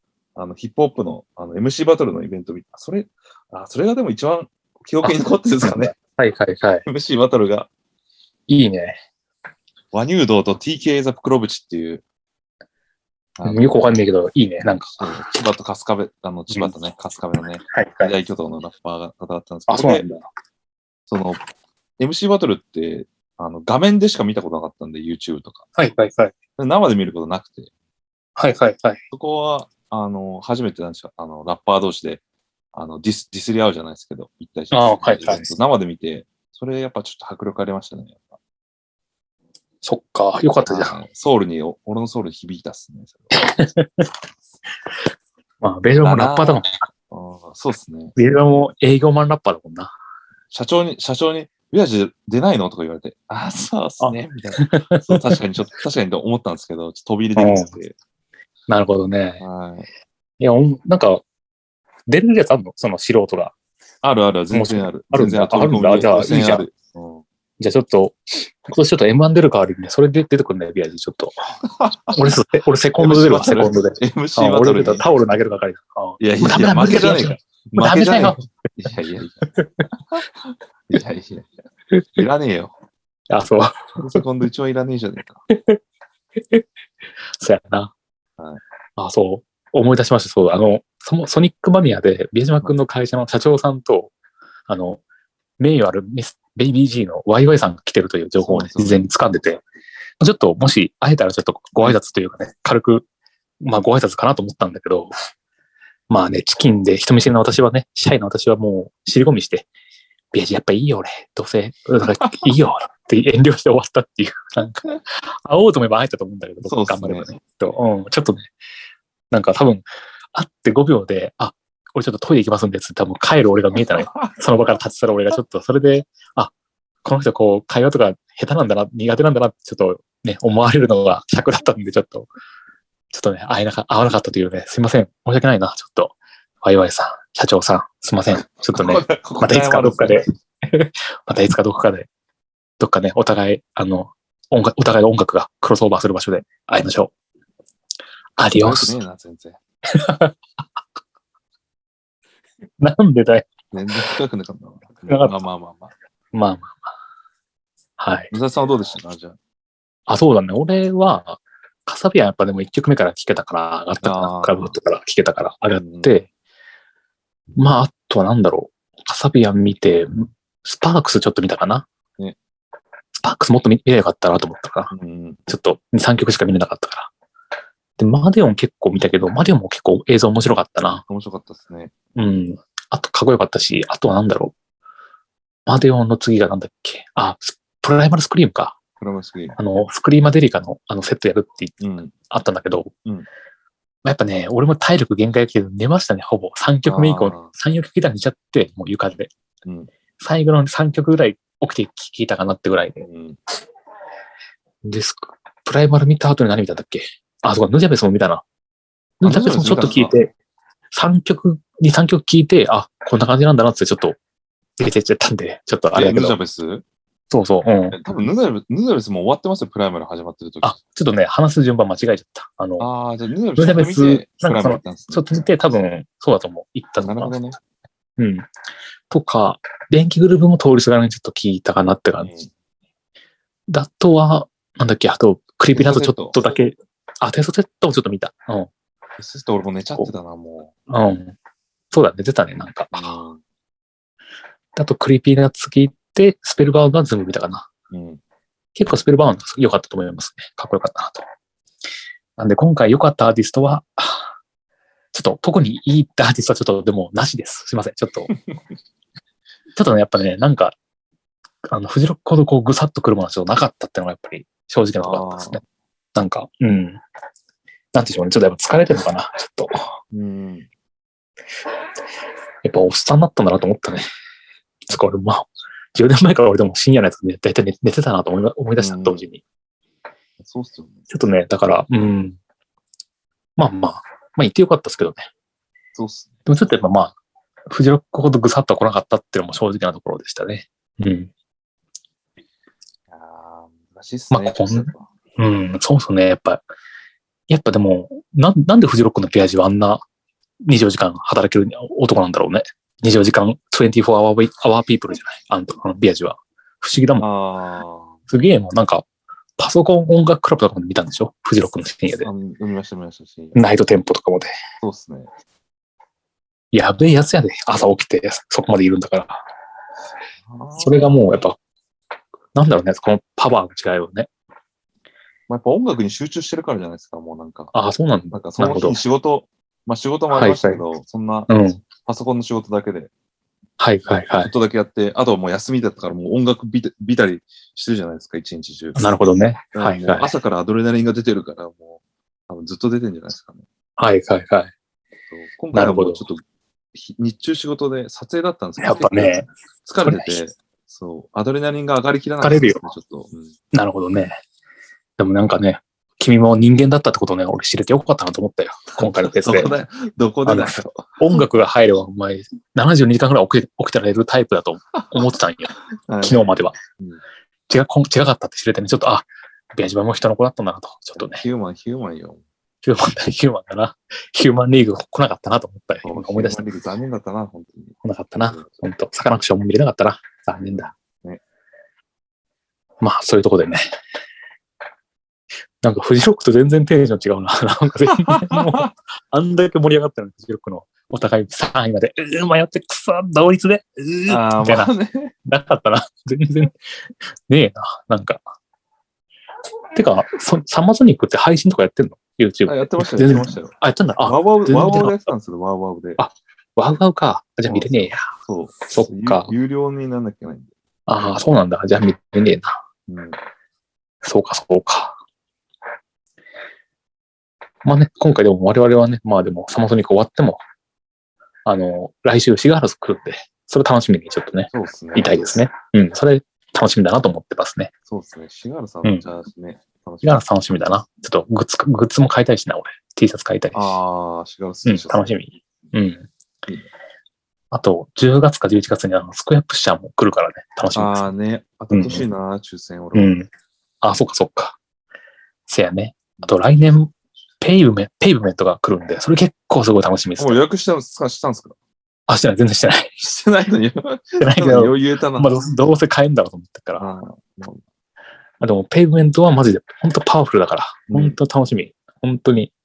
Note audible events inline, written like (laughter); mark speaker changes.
Speaker 1: あの、ヒップホップの、あの、MC バトルのイベント見た、それ、あ、それがでも一番記憶に残ってるんです
Speaker 2: (laughs)
Speaker 1: かね。
Speaker 2: はいはいはい。
Speaker 1: MC バトルが、
Speaker 2: いいね。
Speaker 1: ワニュードと TK ザ・プクロブチっていう、あ
Speaker 2: うんよくわかんないけど、いいね。なんか。
Speaker 1: そう千葉と春日部、あの、千葉とね、春日部のね、
Speaker 2: はいは
Speaker 1: 大
Speaker 2: い。
Speaker 1: 大巨頭のラッパーが戦ったんですけど、
Speaker 2: あ、そうな
Speaker 1: で
Speaker 2: んだ。
Speaker 1: その、MC バトルって、あの、画面でしか見たことなかったんで、YouTube とか。
Speaker 2: はいはいはい。
Speaker 1: で生で見ることなくて、
Speaker 2: はいはいはい。
Speaker 1: そこは、あの、初めてなんですよ。あの、ラッパー同士で、あの、ディス、ディスり合うじゃないですけど、一対一。
Speaker 2: あーはいはい
Speaker 1: 生で見て、それやっぱちょっと迫力ありましたね。やっぱ
Speaker 2: そっか。よかったじゃん。
Speaker 1: あのソウルに、お俺のソウルに響いたっすね。それ
Speaker 2: まあ、ベージョンもラッパーだもん。
Speaker 1: はあーそうっすね。
Speaker 2: ベージョンも営業マンラッパーだもんな。
Speaker 1: 社長に、社長に、ビアジュ出ないのとか言われて、ああ、そうっすね。みたいな。そう、確かにちょっと、確かにと思ったんですけど、ちょっと飛び入りできなくて。
Speaker 2: なるほどね。
Speaker 1: はい。
Speaker 2: いや、おんなんか、出れるやつあんのその素人が。
Speaker 1: あるある、全然ある。
Speaker 2: あるん
Speaker 1: 全然
Speaker 2: だあるんだ
Speaker 1: 飛び込みで
Speaker 2: じゃあ
Speaker 1: 予選
Speaker 2: いいじゃん
Speaker 1: あるうん
Speaker 2: じゃあちょっと、今年ちょっと M1 出る代わりにね、それで出てくんね、ビアジちょっ
Speaker 1: (laughs)
Speaker 2: と。俺そ、俺セコンド出るわ、セコンドで。あ
Speaker 1: MC バト
Speaker 2: 俺
Speaker 1: ル
Speaker 2: だ
Speaker 1: に
Speaker 2: と。タオル投げる係だ。あ
Speaker 1: いやいや
Speaker 2: もう
Speaker 1: い
Speaker 2: ダメ
Speaker 1: や、
Speaker 2: だ
Speaker 1: 負けじゃねえか。
Speaker 2: もうダメだよ。
Speaker 1: いやいやいや。いやいやいや。いらねえよ。
Speaker 2: あ、そう。
Speaker 1: セコンド一番いらねえじゃねえか。
Speaker 2: (laughs) そうやな。
Speaker 1: はい
Speaker 2: あ、そう。思い出しました。そうだ。あの、そのソニックマニアで、ビエジマ君の会社の社長さんと、あの、名誉あるミス、ベイビー G のワイワイさんが来てるという情報をね、
Speaker 1: そうそう
Speaker 2: 事前に掴んでて、ちょっと、もし会えたらちょっとご挨拶というかね、軽く、まあご挨拶かなと思ったんだけど、まあね、チキンで人見知りの私はね、シャイの私はもう尻込みして、ビアジやっぱいいよ俺、どうせ、だからいいよって遠慮して終わったっていう、 (laughs) なんか、会おうと思えば会えたと思うんだけど、
Speaker 1: そうっすね
Speaker 2: 頑張ればね。とうん、ちょっとね、なんか多分、会って5秒で、あ、俺ちょっとトイレ行きますんで、つって多分帰る俺が見えたのよ。その場から立ち去る俺がちょっと、それで、あ、この人こう、会話とか下手なんだな、苦手なんだなって、ちょっとね、思われるのが (laughs) 尺だったんで、ちょっと、ちょっとね、会えなか、会わなかったというね、すいません。申し訳ないな、ちょっと。ワイワイさん、社長さん、すいません。ちょっとね、またいつかどっかで。、またいつかどこかで、どっかね、お互い、あの、音楽、お互いの音楽がクロスオーバーする場所で会いましょう。アディオ
Speaker 1: よ
Speaker 2: ス。
Speaker 1: くねえな、全然。
Speaker 2: なんでだよ。
Speaker 1: 全然深くなかった
Speaker 2: な
Speaker 1: な。
Speaker 2: かった
Speaker 1: まあまあまあま
Speaker 2: まあ
Speaker 1: あ。
Speaker 2: まあまあ。はい。
Speaker 1: 武蔵さんはどうでしたかじゃあ。
Speaker 2: あ、そうだね。俺は、カサビアンやっぱでも1曲目から聴けたから、上がったかな
Speaker 1: あー、
Speaker 2: クラブフットから聴けたから、上がって、まあ、あとはなんだろう。カサビアン見て、スパークスちょっと見たかな。
Speaker 1: ね
Speaker 2: スパークスもっと見見ればよかったなと思ったから、
Speaker 1: うん。
Speaker 2: ちょっと2、3曲しか見れなかったから。で、マデオン結構見たけど、マデオンも結構映像面白かったな。
Speaker 1: 面白かったですね。
Speaker 2: うん。あと、かっこよかったし、あとはなんだろう。マデオンの次がなんだっけ。あ、スプライマルスクリームか。
Speaker 1: プロマスクリーン
Speaker 2: あの、スクリーマデリカのあのセットやるって
Speaker 1: うん。
Speaker 2: あったんだけど、
Speaker 1: うん
Speaker 2: まあやっぱね、俺も体力限界だけど寝ましたね、ほぼ。3曲目以降に
Speaker 1: あー、
Speaker 2: 3、4曲以降寝ちゃって、もう床で。
Speaker 1: うん
Speaker 2: 最後の3曲ぐらい起きて聴いたかなってぐらいで。
Speaker 1: うん。
Speaker 2: ですプライマル見た後に何見たんだっけあ、そうか、ヌジャベスも見たな。ヌジャベスもちょっと聴いて、3曲、2、3曲聴いて、あ、こんな感じなんだなってちょっと出てっちゃったんで、ちょっとあ
Speaker 1: あ
Speaker 2: れ
Speaker 1: れ、
Speaker 2: だけ
Speaker 1: ヌジャ
Speaker 2: ど。
Speaker 1: ベス
Speaker 2: そうそう、うん。
Speaker 1: え多分ヌジャベス、ヌジャベスもう終わってますよ、プライマル始まってる時。
Speaker 2: あ、ちょっとね、話す順番間違えちゃった。あの、
Speaker 1: あー、じゃあヌジャベスちょ
Speaker 2: ヌジャ
Speaker 1: っと見て
Speaker 2: ベ、ス
Speaker 1: プ
Speaker 2: なん
Speaker 1: ラ
Speaker 2: か
Speaker 1: イマル行ったんですね
Speaker 2: ちょっと見て、多分、そうだと思う。行ったの
Speaker 1: な
Speaker 2: か
Speaker 1: るほどね。
Speaker 2: うん。とか、電気グループも通りすがらにちょっと聞いたかなって感じ。だとは、なんだっけ、あと、クリピナとちょっとだけ、あ、テストセットもちょっと見た。うん。
Speaker 1: そして俺も寝ちゃってたな、も
Speaker 2: うん。そうだね、出たね、なんか。
Speaker 1: う。
Speaker 2: あと、クリピーナッツ聞いて、スペルバーガーズム見たかな。
Speaker 1: うん。うん
Speaker 2: 結構スペルバーガー良かったと思いますね。かっこよかったなと。なんで、今回良かったアーティストは、あちょっと、特にいいアーティストはちょっと、でも、なしです。すいません。ちょっと、 (laughs) ちょっとね、やっぱね、なんか、あの、フジロックほどこう、ぐさっとくるものはちょっとなかったっていうのが、やっぱり、正直なところだったですね。なんか、うん。なんていうんでしょうね。ちょっとやっぱ疲れてるのかな。ちょっと、
Speaker 1: うん。
Speaker 2: やっぱおっさんになったんだなと思ったね。 (laughs) つうか、俺、まあ、10年前から俺でも深夜のやつで、だいたい寝寝てたなと思い思い出した、
Speaker 1: うん
Speaker 2: 同時に。
Speaker 1: そうっすよね。
Speaker 2: ちょっとね、だから、うん。まあまあ、まあ言ってよかったですけどね。
Speaker 1: そうっすね。
Speaker 2: でもちょっとやっぱまあ、フジロックほどぐさっとは来なかったっていうのも正直なところでしたね。うん。
Speaker 1: あー難しいっすね。
Speaker 2: まあこんうん、そうそうね、やっぱ。やっぱでも、なんなんでフジロックのペアージはあんな24時間働ける男なんだろうね。24時間24 hour, we- hour people じゃないあの、あのビアージは。不思議だもん。
Speaker 1: あ
Speaker 2: すげえもうなんか、パソコン音楽クラブとかも見たんでしょフジロックの深夜で
Speaker 1: ー。あ。うん見ました、見ましたし。
Speaker 2: ナイトテンポとかもで。
Speaker 1: そうっすね。
Speaker 2: やべえやつやで。朝起きて、そこまでいるんだから。それがもうやっぱ、なんだろうね、このパワーの違いをね。
Speaker 1: まあ、やっぱ音楽に集中してるからじゃないですか、もうなんか。
Speaker 2: ああ、そうなんだ。
Speaker 1: なんかその日に仕事、まあ仕事もありましたけど、そんな
Speaker 2: うん。
Speaker 1: パソコンの仕事だけで、
Speaker 2: はいはい
Speaker 1: ちょ
Speaker 2: は
Speaker 1: っとだけやって、あとはもう休みだったからもう音楽びたびたりしてるじゃないですか、一日中。
Speaker 2: い。なるほどね。
Speaker 1: だから
Speaker 2: はいはい
Speaker 1: もう。朝からアドレナリンが出てるから、もう、多分ずっと出てんじゃないですかね。
Speaker 2: はいはいはい。
Speaker 1: そう今回はも
Speaker 2: な
Speaker 1: う
Speaker 2: る
Speaker 1: ち
Speaker 2: ほ
Speaker 1: ょっとひ日中仕事で撮影だったんですけど
Speaker 2: やっぱね、
Speaker 1: 結構疲れてて、そう、アドレナリンが上がりきらなかったんですね、ちょっと。うん
Speaker 2: なるほどね。でもなんかね、君も人間だったってことをね、俺知れてよかったなと思ったよ。今回のフェス
Speaker 1: (laughs)
Speaker 2: で
Speaker 1: どこ。だよどこでだよ。
Speaker 2: 音楽が入れば、お前、72時間ぐらい起き起きてられるタイプだと思ってたんよ。
Speaker 1: はい
Speaker 2: 昨日までは
Speaker 1: うん。
Speaker 2: 違うこん違かったって知れてね、ちょっと、あ、ビアジバも人の子だったんだなと、ちょっとね。
Speaker 1: ヒューマン、ヒューマンよ。
Speaker 2: ヒューマンだ、ヒューマンだな。ヒューマンリーグ来なかったなと思ったよ。今思い出した。
Speaker 1: ヒューマンリーグ残念だったな、本当に。
Speaker 2: 来なかったな。本当サカナクションも見れなかったな。残念だ。
Speaker 1: ね
Speaker 2: まあ、そういうとこでね。なんか、フジロックと全然テンション違うな。 (laughs) なんか全然もう、あんだけ盛り上がったのに、フジロックのお互い3位まで、うー迷って、くそ、同率で、うー
Speaker 1: あ
Speaker 2: みたいな
Speaker 1: あ、
Speaker 2: (laughs)
Speaker 1: まあ。ね。
Speaker 2: なかったな。全然、ねえな。なんか。てか、そサマーソニックって配信とかやってんの ?YouTube。
Speaker 1: あ、やってました
Speaker 2: 全
Speaker 1: よ。や
Speaker 2: 然
Speaker 1: ってましたよ。
Speaker 2: あ、やったんだ。あ、
Speaker 1: ワーワウ、
Speaker 2: 全然
Speaker 1: ワーワウでやってたんですよ、ワーワウで
Speaker 2: あ。ワウワウか。じゃあ見れねえや。
Speaker 1: そう。
Speaker 2: そっか
Speaker 1: ゆ有料にならなきゃいけないんで。
Speaker 2: ああ、そうなんだ。じゃあ見れねえな。
Speaker 1: うん。
Speaker 2: そうか、そうか。まあね、今回でも我々はね、まあでもサマソニック終わっても、あの、来週、シガハラス来るんで、それ楽しみにちょっとね、
Speaker 1: そうですね。
Speaker 2: 見たいです。ね。うん、それ楽しみだなと思ってますね。
Speaker 1: そうですね。シガールさん
Speaker 2: う
Speaker 1: の
Speaker 2: ん
Speaker 1: チャージね。楽し
Speaker 2: シガハラス楽しみだな。ちょっとグッズ、グッズも買いたいしな、俺。T シャツ買いたいし。
Speaker 1: ああ、シガール
Speaker 2: う
Speaker 1: さ
Speaker 2: ん、楽
Speaker 1: み。
Speaker 2: しみ。うん。あと、10月か11月にあの、スクエアプッシャーも来るからね、楽しみです
Speaker 1: あ。あね。当たってほしいな、抽選
Speaker 2: う
Speaker 1: 俺は。
Speaker 2: ん。あ、そっかそっか。せやね。あと来年、ペイブメント、ペイブメントが来るんで、それ結構すごい楽しみです
Speaker 1: もう。予約したんすかしたんですか
Speaker 2: あ、してない、全然して (laughs) ない。
Speaker 1: してないのに。
Speaker 2: してないけど、
Speaker 1: 余裕だな。
Speaker 2: まあ、どうどうせ買えんだろうと思ってたから。
Speaker 1: あー
Speaker 2: あでも、ペイブメントはマジで、本当パワフルだから、
Speaker 1: うん
Speaker 2: 本当楽しみ。本当に。